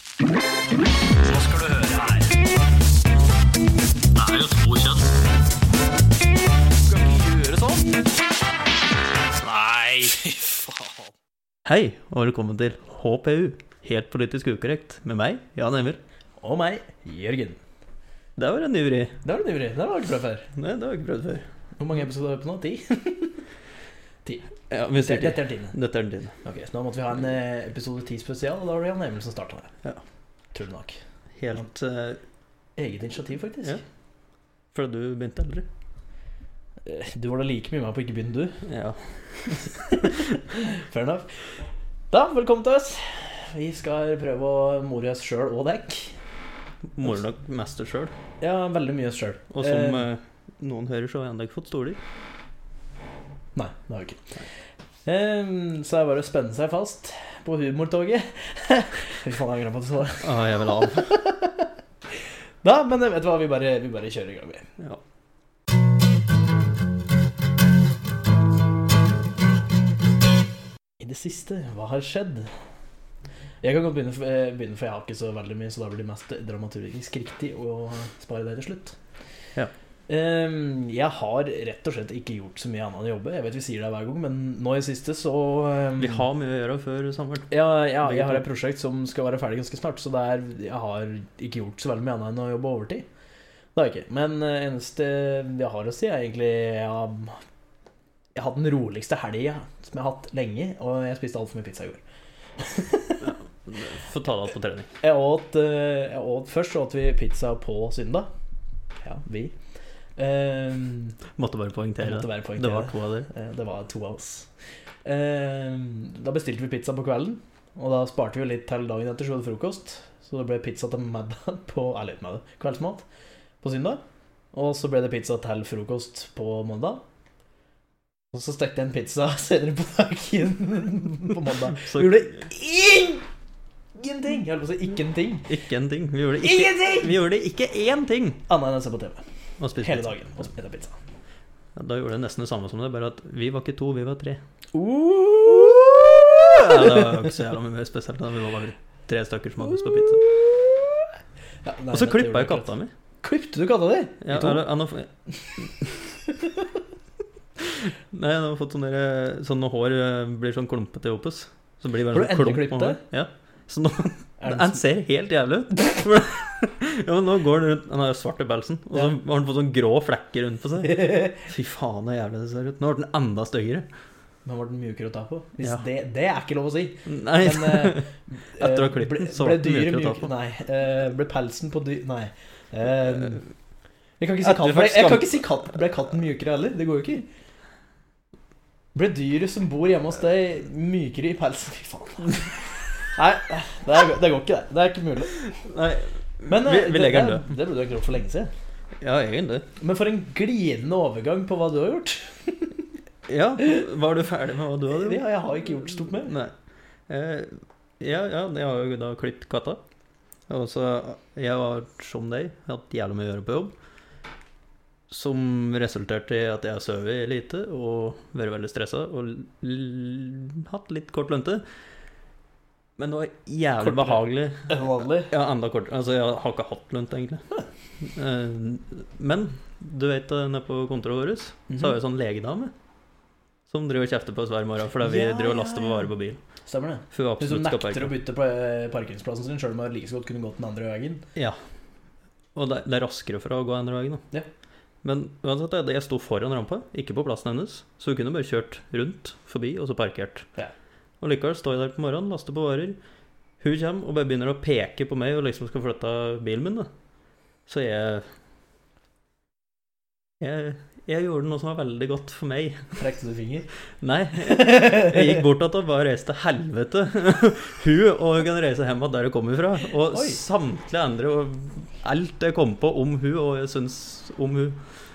Hei, og velkommen til HPU, helt politisk ukorrekt, med meg, Jan Emil. og meg, Jørgen. Det var en ny vri. Det var du ivrig. Det har du ikke prøvd før. Nei, det har jeg ikke prøvd før. Hvor mange episoder er vi på nå? Ti? Ja, vi sier Dette ti. er tiende. Dette er den tiende. Ok, så nå måtte vi ha en eh, episode ti spesial, og da var det Jan Emil som starta det. Ja. Tror du nok. Helt eh, Eget initiativ, faktisk. Ja. fordi du begynte aldri. Eh, Du var da like mye med på ikke begynne, du. Ja. Fair enough. Da, velkommen til oss. Vi skal prøve å more oss sjøl og dekk. Moro nok mest sjøl. Ja, veldig mye oss sjøl. Og som eh, noen hører, så har jeg ennå ikke fått stoler. Nei, det har vi ikke. Ehm, så er det bare å spenne seg fast på humortoget. Fy faen, jeg angrer på at du sa det. Ah, jeg vil av. Da, men eh, vet du hva, vi bare, vi bare kjører i gang, vi. Ja. I det siste, hva har skjedd? Jeg kan godt begynne, for- eh, begynne for jeg har ikke så veldig mye, så da blir det mest dramaturgisk riktig å spare det til slutt. Ja. Ehm, jeg har rett og slett ikke gjort så mye annet enn å jobbe. Jeg vet vi sier det hver gang, men nå i det siste så ehm, Vi har mye å gjøre før sommeren. Ja, ja, jeg har et prosjekt som skal være ferdig ganske snart, så det er, jeg har ikke gjort så veldig mye annet enn å jobbe overtid. Det har jeg ikke. Men eh, eneste jeg har å si, er egentlig jeg har, jeg har hatt den roligste helga som jeg har hatt lenge, og jeg spiste altfor mye pizza i går. Få ta deg opp på trening. Jeg åt, eh, jeg åt Først så åt vi pizza på søndag. Ja, vi. Eh, Måtte bare jeg poengtere det. måtte være Det var poengtert. to av dere. Eh, Det var to av oss. Eh, Da bestilte vi pizza på kvelden, og da sparte vi litt til dagen etter, så vi hadde frokost. Så det ble pizza til middag på eller ikke middag, kveldsmat på søndag. Og så ble det pizza til frokost på mandag. Og så stekte jeg en pizza senere på dagen på mandag. Så Vi gjorde ingenting! Jeg holdt på å si ingenting. ikke en ting. Vi gjorde ikke, Ingenting! vi gjorde ikke én ting! Annet enn å se på TV Og spise hele pizza. dagen og spise pizza. Ja, Da gjorde jeg nesten det samme som det, bare at vi var ikke to, vi var tre. Ja, det var jo ikke så jævla mye mer spesielt. da. Vi var bare tre stykker som hadde lyst på pizza. Ja, nei, Og så dette klippa gjorde jeg katta mi. Klippte du katta di? Ja, I to? eller, ja, nå får jeg- Nei, den har fått sånne, der- sånn når hår eh, blir sånn klumpete i opus. Så blir det Har bare du sånn endelig klump på klippet det? håret. Ja. Så nå, Er det den ser helt jævlig ut. ja, men nå går den rundt Han har jo svart i pelsen, og så har han fått sånn grå flekker rundt på seg. Fy faen, så jævlig det ser ut. Nå ble den enda styggere. Men var den mjukere å ta på? Hvis Ja. det, det er ikke lov å si. Nei. Men eh, Etter å ha eh, klippet ble- den, så ble var den dyret mjukere å ta mjuk- på. Nei. eh, ble pelsen på dyr Nei. Eh, jeg kan ikke si Etter vi katt, fikk jeg kan skam- ikke si katt Ble katten mjukere heller? Det går jo ikke. Ble dyret som bor hjemme hos deg, mykere i pelsen? Fy faen. Nei, det, er, det går ikke, det. Det er ikke mulig. Nei. Men eh, vi, vi legger den det, død. det, det burde du ha gjort for lenge siden. Ja, egentlig. Men for en glidende overgang på hva du har gjort. Ja, var du ferdig med hva du hadde Ja, jeg har ikke gjort stort mer. Nei. Eh, ja, ja, jeg har jo da klippet katta. Og så Jeg var som deg, hatt jævlig mye å gjøre på jobb. Som resulterte i at jeg har sovet lite og vært veldig stressa og l l hatt litt kort lunte. Men det var jævlig Kortere. behagelig. Enn vanlig. Ja, enda kortere. Altså, jeg har ikke hatt lunt, egentlig. Eh, Men du vet, eh, nede på kontoret vårt Mhm. så har vi sånn legedame som driver og kjefter på oss hver morgen fordi vi Ja, driver og ja, laster ja. på varer på bil. Stemmer det. For vi Du som absolutt skal nekter å parke. bytte pla- parkeringsplassen sin, sjøl om jeg like så godt kunne gått den andre veien. Og det det er raskere for å gå andre veien. da. Ja. Men uansett, jeg- jeg sto foran rampa, ikke på plassen hennes, så hun kunne bare kjørt rundt, forbi, og så parkert. Ja. Og likevel står jeg der på morgenen, laster på varer. Hun kommer og bare begynner å peke på meg og liksom skal flytte bilen min. da. Så jeg Jeg, jeg gjorde noe som var veldig godt for meg. Trekte du finger? Nei, Jeg gikk bort til henne og bare reiste til helvete. Hun og hun kan reise hjem igjen der hun kommer fra. Og Oi. samtlige andre og alt jeg kom på om hun, og jeg syns om hun